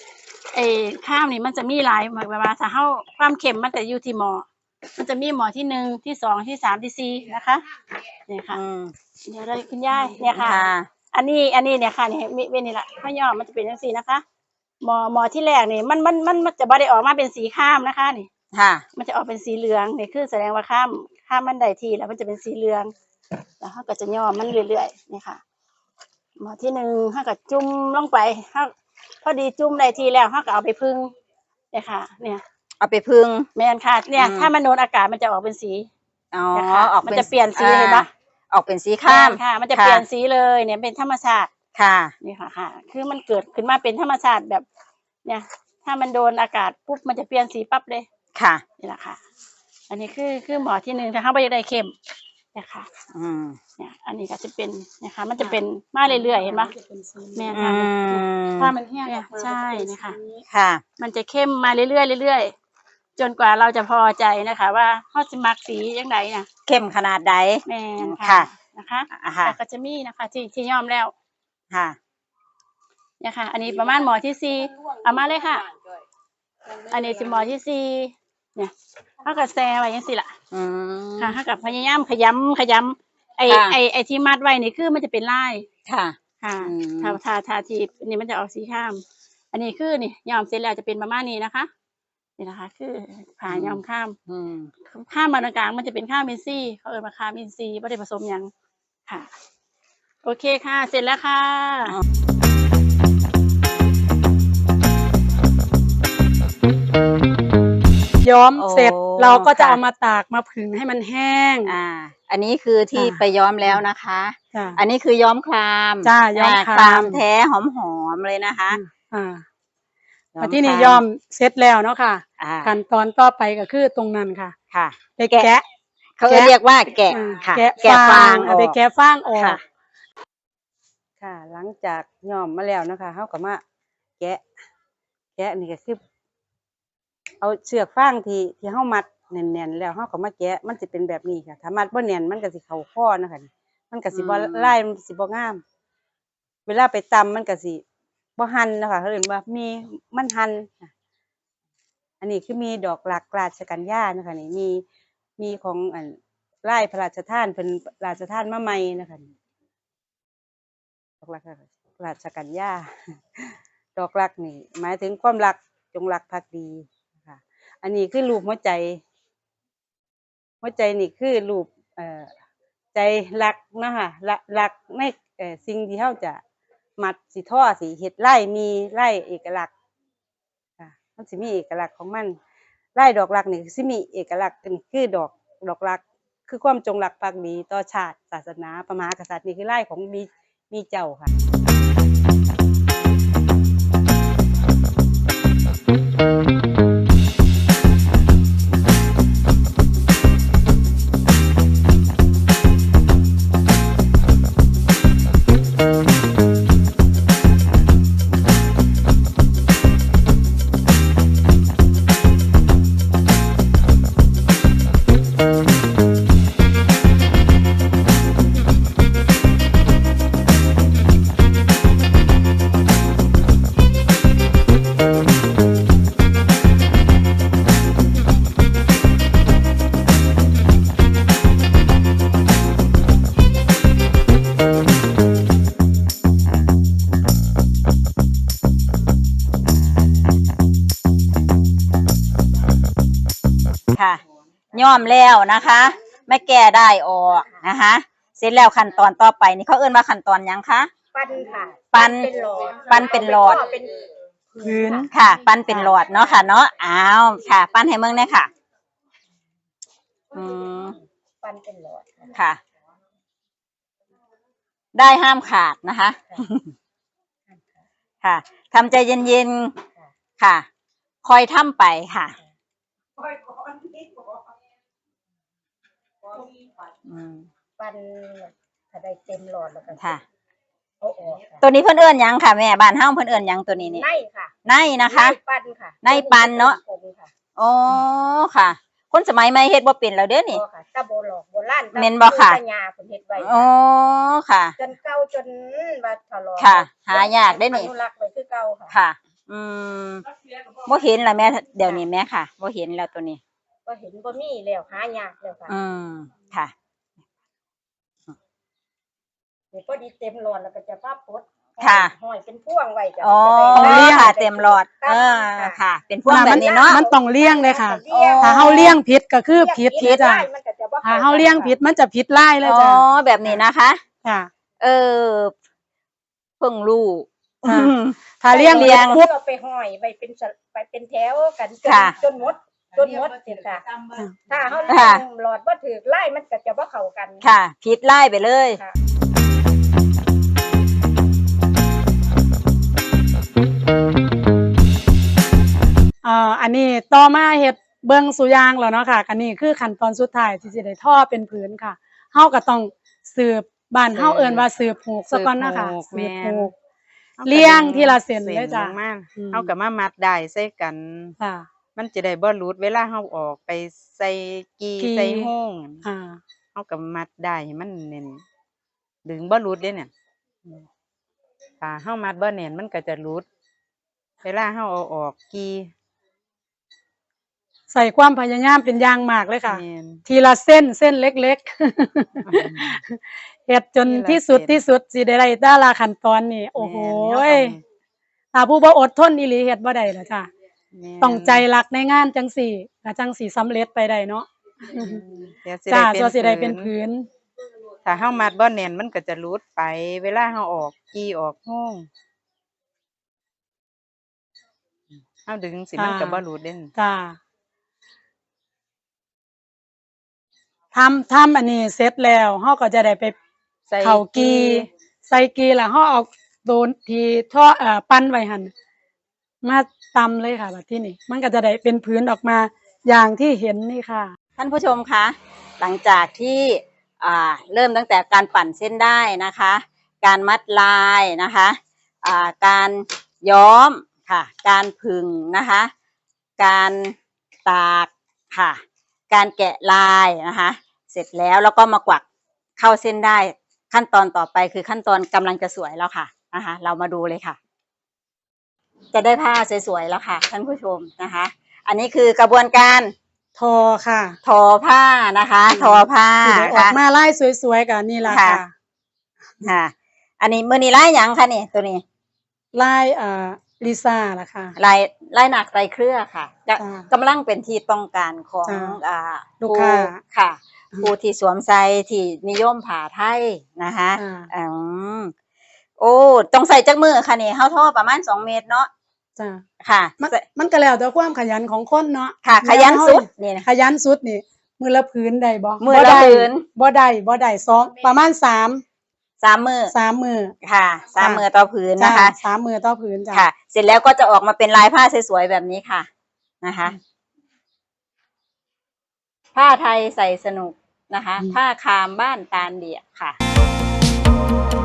ไอ้ข้ามนี่มันจะมีหลายหมายความว่าถ้าเฮาความเค็มมันจะอยู่ที่หมอ มันจะมีหมอที่หนึ่งที่สองที่สามที่สี่นะคะเนี่ยค่ะ อืมเดี๋ยวได้คุณย่ายเนี่ยค่ะ ค่ะ อันนี้อันนี้เนี่ยค่ะเนี่ยมีเวนี่ละข้าวย่อมันจะเป็นจังซี่นะคะ หมอหมอที่แรกนี่มันมันมันมันจะบ่ได้ออกมาเป็นสีข้ามนะคะนี่ ค่ะ มันจะออกเป็นสีเหลืองนี่คือแสดงว่าข้ามข้ามมันได้ทีแล้วมันจะเป็นสีเหลือง แล้วเขาก็จะย่อมันเรื่อยๆนี่ค่ะ หมอที่หนึ่งเขาก็จุ่มลงไปเขาพอดีจุ่มได้ทีแล้วเขาก็เอาไปพึ่งเนี่ยค่ะ เนี่ย เอาไปพึ่ง แมนค่ะ เนี่ย อืม ถ้ามันโดนอากาศมันจะออกเป็นสีอ๋อเนี่ยค่ะออกมันจะเปลี่ยนสีอ่าเห็นปะออกเป็นสีข้ามแนค่ะ มันจะค่ะ เปลี่ยนสีเลยเนี่ยเป็นธรรมชาติค่ะ นี่ค่ะค่ะ คือมันเกิดขึ้นมาเป็นธรรมชาติแบบ เนี่ย ถ้ามันโดนอากาศปุ๊บมันจะเปลี่ยนสีปั๊บเลยค่ะ นี่แหละค่ะ อันนี้คือคือหมอที่หนึ่งถ้าเขาไปได้เข้มเนี่ยค่ะอืมเนี่ย อันนี้ก็จะเป็นนะคะ มันจะเป็นมาเรื่อยๆเห็นปะแม่อืค่ะมถ้ามันแห้งเนี่ยใช่นะคะ ค่ะ มันจะเข้มมาเรื่อยๆเรื่อยๆ จนกว่าเราจะพอใจนะคะ ว่าเขาจะมักสียังไงน่ะเข้มขนาดใด แม่นค่ะค่ะ นะคะอ่าค่ะแต่ก็จะมีนะคะ ที่ที่ยอมแล้วค่ะ เนี่ยค่ะอันนี้ประมาณหมอที่สี่เอามาเลยค่ะ อันนี้จะหมอที่สี่เนี่ยเขาก็แซ่ไว้ยังสิล่ะ อืม ค่ะเขากับพยายามขยำขยำไอค่ะ ไอไอที่มัดไว้นี่คือมันจะเป็นลายค่ะ ค่ะอืม ทาทาทาทีอันนี้มันจะออกสีข้าม อันนี้คือนี่ยอมเสร็จแล้วจะเป็นประมาณนี้นะคะ นี่นะคะ คือผ่ายอมข้าม อืมข้ามมาตรงกลางมันจะเป็นข้ามมินซี่ เขาเอ่ยมาข้ามมินซี่ไม่ได้ผสมหยังค่ะ โอเคค่ะ เสร็จแล้วค่ะย้อมเสร็จโอ้เราก็จะค่ะ เอามาตากมาผึ่งให้มันแห้ง อ่า อันนี้คือที่ค่ะไปย้อมแล้วนะคะ จ้ะ อันนี้คือย้อมคลามจ้าย้อมอ่คลามคลาม แท้หอมๆเลยนะคะอ่าย้อมาที่นี่ยอมเสร็จแล้วเนาะค่ะ อ่าขั้นตอนต่อไปก็คือตรงนั้นค่ะค่ะ ไปแกะเขาแกะ เรียกว่าแกะอ่าค่ะ แกะแกะฟางเอาไปออกแกะฟางออกค่ะ ค่ะ หลังจากย้อมมาแล้วนะคะเขาก็มาแกะ แกะนี่ก็คือเอาเชือกฟางที่ที่เฮามัดแน่นๆแล้วเฮาก็มาแกะมันสิเป็นแบบนี้ค่ะ ถ้ามัดบ่แน่นมันก็สิเข้าคอนะคะมันก็สิบ่อืม ลายมันสิบ่งาม เวลาไปตำมันก็สิบ่หันนะคะเขาเรียกว่ามีมันหันค่ะ อันนี้คือมีดอกหลักราชกัญญานะคะนี่มีมีของอันไร่พระราชทานเป็นราชทานมาใหม่นะคะนี่อกรักราชกัญญาดอกรักนี่หมายถึงความรักจงรักภักดีค่ะอันนี้คือรูปหัวใจ หัวใจนี่คือรูปเอ่อใจรักนะคะรักรักในเอ่อสิ่งที่เขาจะมัดสิท่อสิเห็ดไร่มีไร่เอกลักษณ มันสิมีเอกลักษณ์ของมันไร่ดอกลักนี่สิมีเอกลักษณ์นี่คือดอกดอกลัก คือความจงรักภักดีต่อชาติศาสนาประมหากษัตริย์นี่คือไร่ของมีมีเจ้าค่ะค่ะ ย่อมแล้วนะคะแม่แก่ได้ออกนะคะ เสร็จแล้วขั้นตอนต่อไปนี่เขาเอื้นว่าขั้นตอนหยังคะ ปั้นค่ะปั้นเป็นหลอดปั้นเป็นหลอดเป็นพื้นค่ะ ปั้นเป็นหลอดเนาะค่ะเนาะอ้าวค่ะ ปั้นให้เมืองเนี่ยค่ะ อืมปั้นเป็นหลอดค่ะค่ะ ได้ห้ามขาดนะคะ ค่ะทำใจเย็นๆค่ะ คอยทำไปค่ะ อืมปั้นถ้าได้เต็มหลอดแล้วก็ค่ะ เอาออกค่ะตัวนี้เพื่อนเอื้อนหยังค่ะแม่บ้านเฮ้าเพื่อนเอื้อนหยังตัวนี้นี่ในค่ะในนะคะ ในปั้นค่ะในปั้นเนอะผมค่ะอ๋อค่ะ คนสมัยใหม่เฮ็ดบ่เป็นแล้วเด้อนี่พอค่ะตะโบหลอกโบราณแม่นบ่ค่ะปัญญาเพิ่นเฮ็ดไว้อ๋อค่ะ จนเก่าจนว่าทะเลาะค่ะหายากได้นี่ อนุรักษ์ไว้คือเก่าค่ะค่ะ อืมบ่เห็นแล้วแม่เดี๋ยวนี้แม่ค่ะบ่เห็นแล้วตัวนี้ ก็เห็นบ่มีแล้วหายากแล้วค่ะ อืมค่ะ นี่พอดีเต็มหลอดแล้วก็จะป้าปลดค่ะ ห้อยเป็นพ่วงไว้จ้ะอ๋อจะได้ค่ะ เต็มหลอด เออค่ะ เป็นพวงแบบนี้เนาะ มันต้องเลี้ยงเลยค่ะเลี้ยง ถ้าเฮาเลี้ยงผิดก็คือผิดผิดจ้ะได้มันก็จะบ่ถ้าเฮาเลี้ยงผิดมันจะผิดไล่เลยอ๋อจ้ะแบบนี้นะคะ ค่ะ เออเพิ่งรู้ ค่ะ ถ้าเลี้ยงเลี้ยงปุ๊บเอาไปห้อยไปเป็นสะไปเป็นแถวกันจนค่ะ จนหมด จนหมดสิค่ะ ถ้าเฮาค่ะเลี้ยงหลอดบ่ถือไล่มันก็จะบ่เข้ากัน ค่ะผิดไล่ไปเลย ค่ะ นนี้ต่อมาเฮ็ดเบิ่งสุยางแล้วเนาะค่ะอันนี้คือขั้นตอนสุดท้ายที่สิได้ท่อเป็นผืนค่ะเฮาก็ต้องสืบบ้านเฮาเอิ้นว่าสืบผูกซะก่อนนะคะสืบผูกสืบแม่นผูกเลี้ยงทีละเส้นเลยจ้ะลงมาอืมเอากับมามัดได้ใส่กันค่ะมันจะได้บ่หลุดเวลาเฮาออกไปใส่กีกีใส่ห้องอ่าเอากับมัดได้ให้มันแน่นดึงบ่หลุดเด้เนี่ยถ้าเฮามัดบ่แน่นมันก็จะหลุดเวลาเฮาเอาออกกี ใส่ความพยายามเป็นอย่างมากเลยค่ะ แม่น ทีละเส้นเส้นเล็กๆเฮ็ดจนทีละที่สุดเส้น ที่สุดสิได้ได้แต่ละขั้นตอนนี่ โอ้โหแม่นเฮาถ้าผู้บ่อดทนอีหลีเฮ็ดบ่ได้ล่ะจ้ะแม่นต้องใจรักในงานจังสี่ก็จังสี่สำเร็จไปได้เนาะเดี๋ยวจ้าได้ตัวสิได้เป็นผืพื้นถ้าเฮามัดบ่แน่นมันก็จะหลุดไป เวลาเฮาออกกีออกห้องเฮาดึงสิมันก็บ่หลุดเด้นจ้า ทำทำอันนี้เสร็จแล้วเฮาก็จะได้ไปใส่เข้ากีใส่กีแล้วเฮาเอาโดนทีท่อเอ่อปั้นไว้หั่นมาตำเลยค่ะแบบที่นี่ มันก็จะได้เป็นพื้นออกมาอย่างที่เห็นนี่ค่ะ ท่านผู้ชมคะ หลังจากที่อ่าเริ่มตั้งแต่การปั่นเส้นได้นะคะ การมัดลายนะคะอ่าการย้อมค่ะ การผึ่งนะคะ การตากค่ะ การแกะลายนะคะ เสร็จแล้วแล้วก็มากวักเข้าเส้นได้ ขั้นตอนต่อไปคือขั้นตอนกำลังจะสวยแล้วค่ะนะคะเรามาดูเลยค่ะ จะได้ผ้าสวยๆแล้วค่ะท่านผู้ชมนะคะ อันนี้คือกระบวนการทอค่ะ ทอผ้านะคะ ทอผ้าสิได้ออกค่ะมาไล่สวยๆกับนี่ล่ะค่ะค่ะค่ะ อันนี้มือนี้ลายหยังคะนี่ตัวนี้ลายอ่าลิซ่าล่ะค่ะลายลายหนักลายเครือค่ะกะจ้ะกำลังเป็นที่ต้องการของจ้ะอ่าลูกค้าผู้ค่ะอืม ผู้ที่สวมใส่ที่นิยมผ่าไทยนะคะอ่าอืมโอ้ต้องใส่จักมือค่ะนี่เฮาท่อประมาณสองเมตรเนาะจ้ะค่ะ มันใส่มันก็แล้วแต่ความขยันของคนเนาะค่ะ ขยันสุดนี่นะขยันสุดนี่มือละผืนได้บ่มือละบ่ได้ผืนบ่ได้บ่ได้สองประมาณสามสามมือสามมือค่ะสามจ้ะมือต่อผืนจ้ะนะคะสามมือต่อผืนจ้ะค่ะ เสร็จแล้วก็จะออกมาเป็นลายผ้าสวยๆแบบนี้ค่ะนะคะ ผ้าไทยใส่สนุกนะคะ ผ้าคามบ้านตาลเดียค่ะ